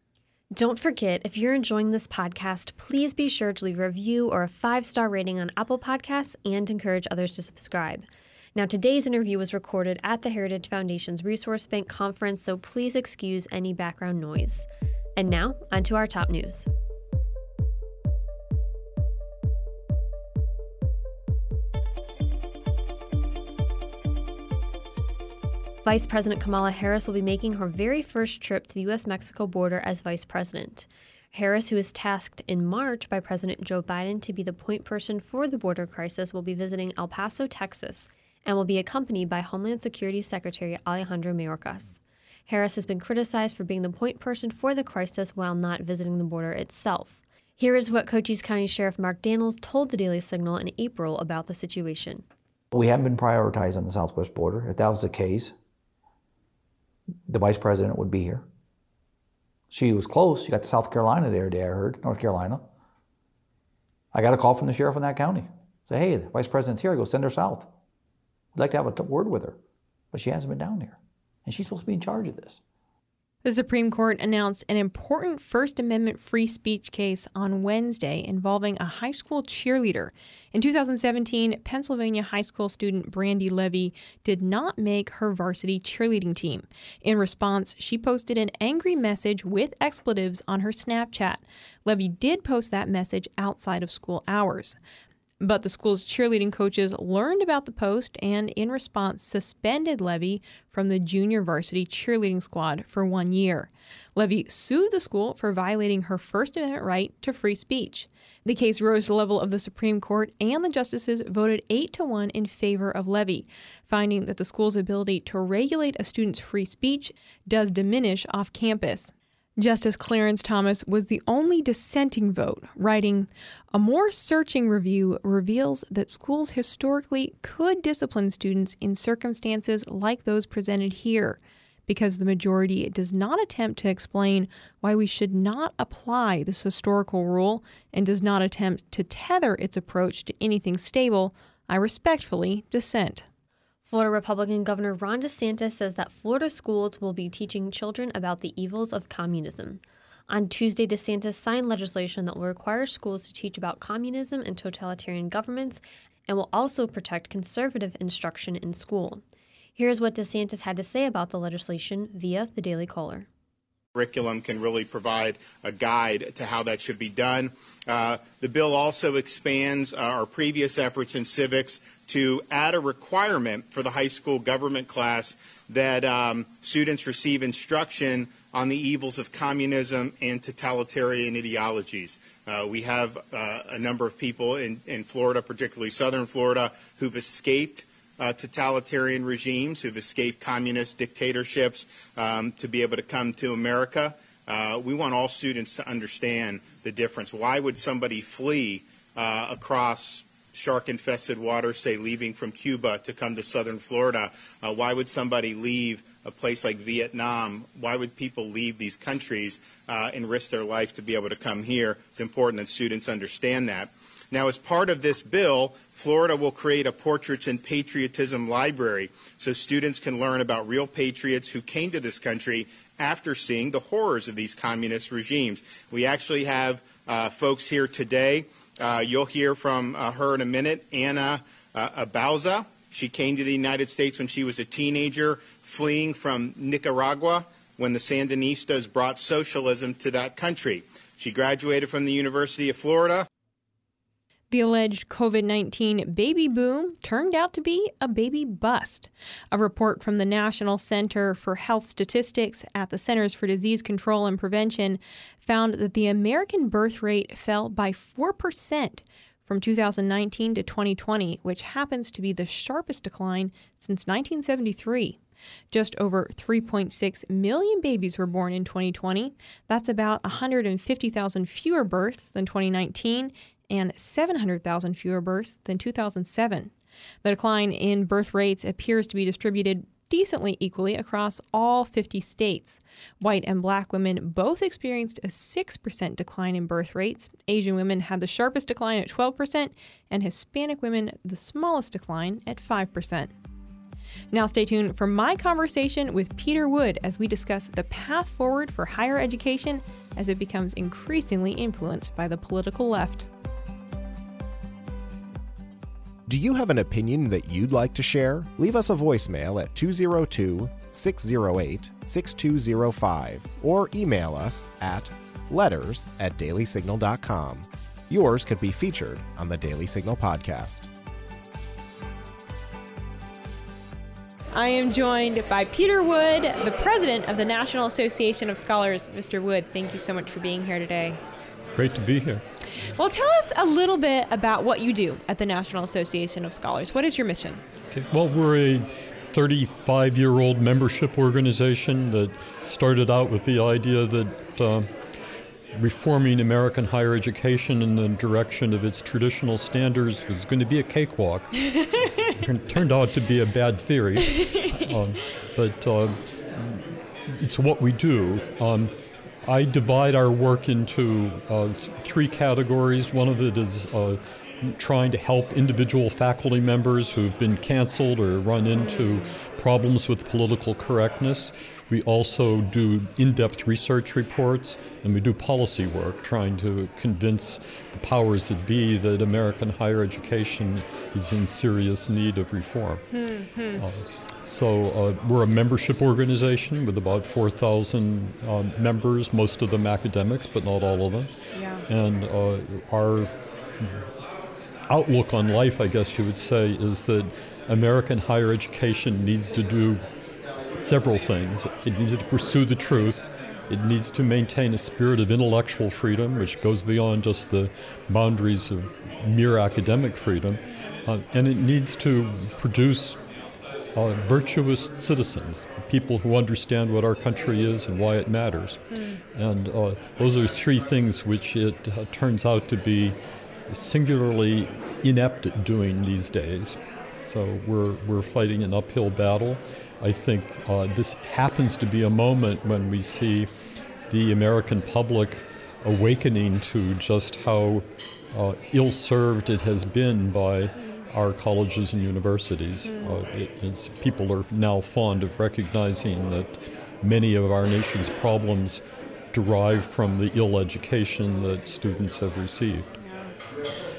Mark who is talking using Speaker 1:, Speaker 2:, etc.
Speaker 1: Don't forget, if you're enjoying this podcast, please be sure to leave a review or a five star rating on Apple Podcasts and encourage others to subscribe. Now, today's interview was recorded at the Heritage Foundation's Resource Bank conference, so please excuse any background noise. And now, on to our top news. Vice President Kamala Harris will be making her very first trip to the U.S. Mexico border as vice president. Harris, who was tasked in March by President Joe Biden to be the point person for the border crisis, will be visiting El Paso, Texas, and will be accompanied by Homeland Security Secretary Alejandro Mayorkas. Harris has been criticized for being the point person for the crisis while not visiting the border itself. Here is what Cochise County Sheriff Mark Daniels told the Daily Signal in April about the situation.
Speaker 2: We haven't been prioritized on the southwest border. If that was the case, the vice president would be here. She was close. She got to South Carolina the other day, I heard, North Carolina. I got a call from the sheriff in that county. Say, hey, the vice president's here. I go, send her south. I'd like to have a word with her. But she hasn't been down here. And she's supposed to be in charge of this.
Speaker 3: The Supreme Court announced an important First Amendment free speech case on Wednesday involving a high school cheerleader. In 2017, Pennsylvania high school student Brandi Levy did not make her varsity cheerleading team. In response, she posted an angry message with expletives on her Snapchat. Levy did post that message outside of school hours. But the school's cheerleading coaches learned about the post and, in response, suspended Levy from the junior varsity cheerleading squad for one year. Levy sued the school for violating her First Amendment right to free speech. The case rose to the level of the Supreme Court, and the justices voted 8 to 1 in favor of Levy, finding that the school's ability to regulate a student's free speech does diminish off campus. Justice Clarence Thomas was the only dissenting vote, writing, A more searching review reveals that schools historically could discipline students in circumstances like those presented here, because the majority does not attempt to explain why we should not apply this historical rule and does not attempt to tether its approach to anything stable. I respectfully dissent.
Speaker 1: Florida Republican Governor Ron DeSantis says that Florida schools will be teaching children about the evils of communism. On Tuesday, DeSantis signed legislation that will require schools to teach about communism and totalitarian governments and will also protect conservative instruction in school. Here's what DeSantis had to say about the legislation via the Daily Caller
Speaker 4: curriculum can really provide a guide to how that should be done. Uh, the bill also expands uh, our previous efforts in civics to add a requirement for the high school government class that um, students receive instruction on the evils of communism and totalitarian ideologies. Uh, we have uh, a number of people in, in Florida, particularly southern Florida, who've escaped uh, totalitarian regimes who've escaped communist dictatorships um, to be able to come to America. Uh, we want all students to understand the difference. Why would somebody flee uh, across shark infested waters, say leaving from Cuba to come to southern Florida? Uh, why would somebody leave a place like Vietnam? Why would people leave these countries uh, and risk their life to be able to come here? It's important that students understand that. Now, as part of this bill, Florida will create a Portraits in Patriotism library so students can learn about real patriots who came to this country after seeing the horrors of these communist regimes. We actually have uh, folks here today. Uh, you'll hear from uh, her in a minute, Anna uh, Abauza. She came to the United States when she was a teenager, fleeing from Nicaragua when the Sandinistas brought socialism to that country. She graduated from the University of Florida
Speaker 3: the alleged COVID 19 baby boom turned out to be a baby bust. A report from the National Center for Health Statistics at the Centers for Disease Control and Prevention found that the American birth rate fell by 4% from 2019 to 2020, which happens to be the sharpest decline since 1973. Just over 3.6 million babies were born in 2020. That's about 150,000 fewer births than 2019 and 700,000 fewer births than 2007. The decline in birth rates appears to be distributed decently equally across all 50 states. White and black women both experienced a 6% decline in birth rates. Asian women had the sharpest decline at 12%, and Hispanic women the smallest decline at 5%. Now, stay tuned for my conversation with Peter Wood as we discuss the path forward for higher education as it becomes increasingly influenced by the political left.
Speaker 5: Do you have an opinion that you'd like to share? Leave us a voicemail at 202 608 6205 or email us at letters at dailysignal.com. Yours could be featured on the Daily Signal podcast.
Speaker 3: I am joined by Peter Wood, the president of the National Association of Scholars. Mr. Wood, thank you so much for being here today.
Speaker 6: Great to be here.
Speaker 3: Well, tell us a little bit about what you do at the National Association of Scholars. What is your mission?
Speaker 6: Okay. Well, we're a 35 year old membership organization that started out with the idea that uh, reforming American higher education in the direction of its traditional standards was going to be a cakewalk. it turned out to be a bad theory, um, but uh, it's what we do. Um, I divide our work into uh, three categories. One of it is uh, trying to help individual faculty members who've been canceled or run into problems with political correctness. We also do in depth research reports and we do policy work trying to convince the powers that be that American higher education is in serious need of reform. Mm-hmm. Uh, so uh, we're a membership organization with about 4,000 uh, members, most of them academics, but not all of them. Yeah. And uh, our outlook on life, I guess you would say, is that American higher education needs to do several things. It needs to pursue the truth. It needs to maintain a spirit of intellectual freedom, which goes beyond just the boundaries of mere academic freedom. Uh, and it needs to produce uh, virtuous citizens, people who understand what our country is and why it matters. Mm. And uh, those are three things which it uh, turns out to be singularly inept at doing these days. So we're, we're fighting an uphill battle. I think uh, this happens to be a moment when we see the American public awakening to just how uh, ill served it has been by our colleges and universities. Mm. Uh, it, people are now fond of recognizing that many of our nation's problems derive from the ill education that students have received.
Speaker 3: Yeah.